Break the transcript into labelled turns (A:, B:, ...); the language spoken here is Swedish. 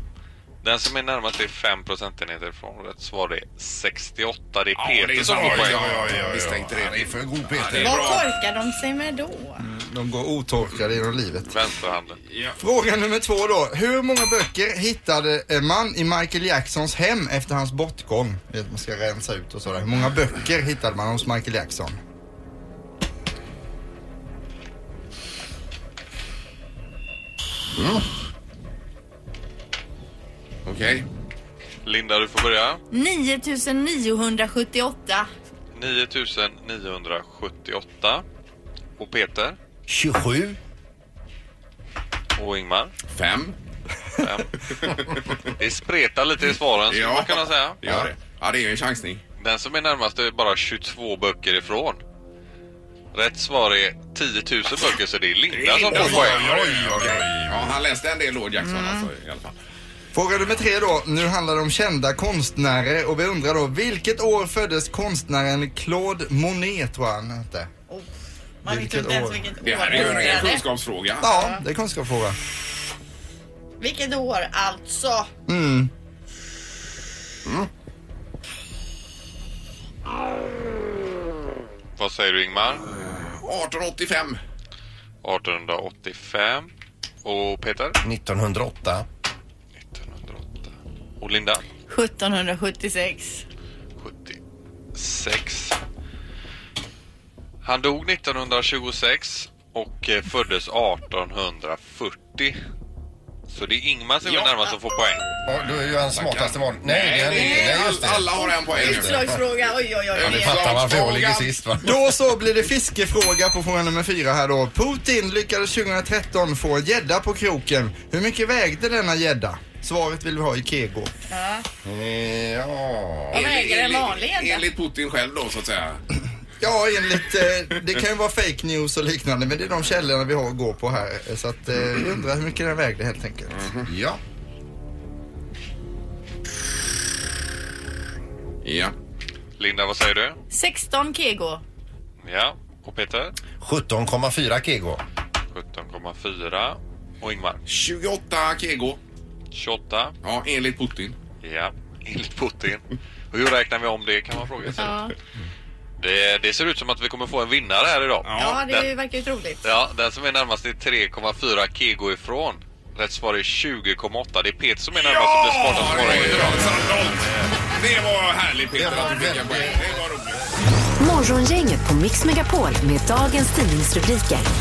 A: Den som är närmast är 5 procentenheter från rätt svar. Det är 68. Det är
B: Ja, det
A: Peter
B: är
A: som
B: så.
A: får poäng.
B: Jag misstänkte det.
C: Ja, Det är för god Peter.
B: det är
D: Vad
B: bra.
D: korkar de sig med då?
E: De går otorkade genom livet.
A: Vänsterhanden.
B: Ja.
E: Fråga nummer två då. Hur många böcker hittade eh, man i Michael Jacksons hem efter hans bortgång? Jag vet, Man ska rensa ut och sådär. Hur många böcker hittade man hos Michael Jackson?
B: Okej.
A: Linda, du får börja.
D: 9978.
A: 9978. Och Peter
C: 27.
A: och Ingmar.
B: Fem.
A: Fem. Det spretar lite i svaren skulle
B: Ja.
A: man kunna säga.
B: Det gör det. Ja, det är ju en chansning.
A: Den som är närmast är bara 22 böcker ifrån. Rätt svar är 10 000 böcker så det är Linda som får poäng.
B: Ja, han läste en del Lord Jackson
D: Mm.
B: alltså, i alla fall.
E: Fråga nummer tre då. Nu handlar det om kända konstnärer och vi undrar då vilket år föddes konstnären Claude Monet tror jag han hette?
D: Oh, man vet ju
E: Vilket
D: inte ens
E: år?
D: vilket år
B: Det här är ju en ren
D: det är.
B: kunskapsfråga.
E: Ja, det är kunskapsfråga.
D: Vilket år alltså?
E: Mm.
A: Vad säger du Ingmar?
B: 1885.
A: 1885. Och Peter?
C: 1908.
A: 1908. Och Linda?
D: 1776.
A: 76. Han dog 1926 och eh, föddes 1840. Så det är Ingmar som är
B: Ja.
A: närmast som får poäng.
C: Ja, Då är ju han smartast i morgon. Nej, det är han
B: Nej,
C: inte. Nej, just det.
B: Alla har en poäng nu.
D: Utslagsfråga. Oj, oj, oj.
B: Ja,
C: Ni
B: det
D: det-
C: fattar varför jag ligger
B: Frågan.
C: sist va?
E: Då så blir det fiskefråga på fråga nummer fyra här då. Putin lyckades 2013 få en gädda på kroken. Hur mycket vägde denna gädda? Svaret vill vi ha i kego.
C: Ja.
D: Vad väger en vanlig gädda?
B: enligt Putin själv då så att säga.
E: Ja, enligt... Eh, det kan ju vara fake news och liknande men det är de källorna vi har att gå på här. Så att eh, vi undrar hur mycket den vägde helt enkelt.
C: Ja.
B: Ja.
A: Linda, vad säger du?
D: 16 kego.
A: Ja. Och Peter?
C: 17,4 kego.
A: 17,4. Och Ingmar?
B: 28 kego.
A: 28.
B: Ja, enligt Putin.
A: Ja, enligt Putin. Och hur räknar vi om det kan man fråga sig.
D: Ja,
A: Det, det ser ut som att vi kommer få en vinnare här idag.
D: ja det
A: den-
D: verkar ju troligt.
A: Ja, den som är närmast är 3,4 kego ifrån. Rätt svar är 20,8. Det är Peter som är närmast och blir smartast
B: Ja,
A: på
B: det är
A: morgonen.
B: bra. Sandholt. Det var härligt Peter
C: Det var
B: att du fick en
C: väldigt-
B: poäng. Det var roligt.
F: Morgongänget på Mix Megapol med dagens tidningsrubriker.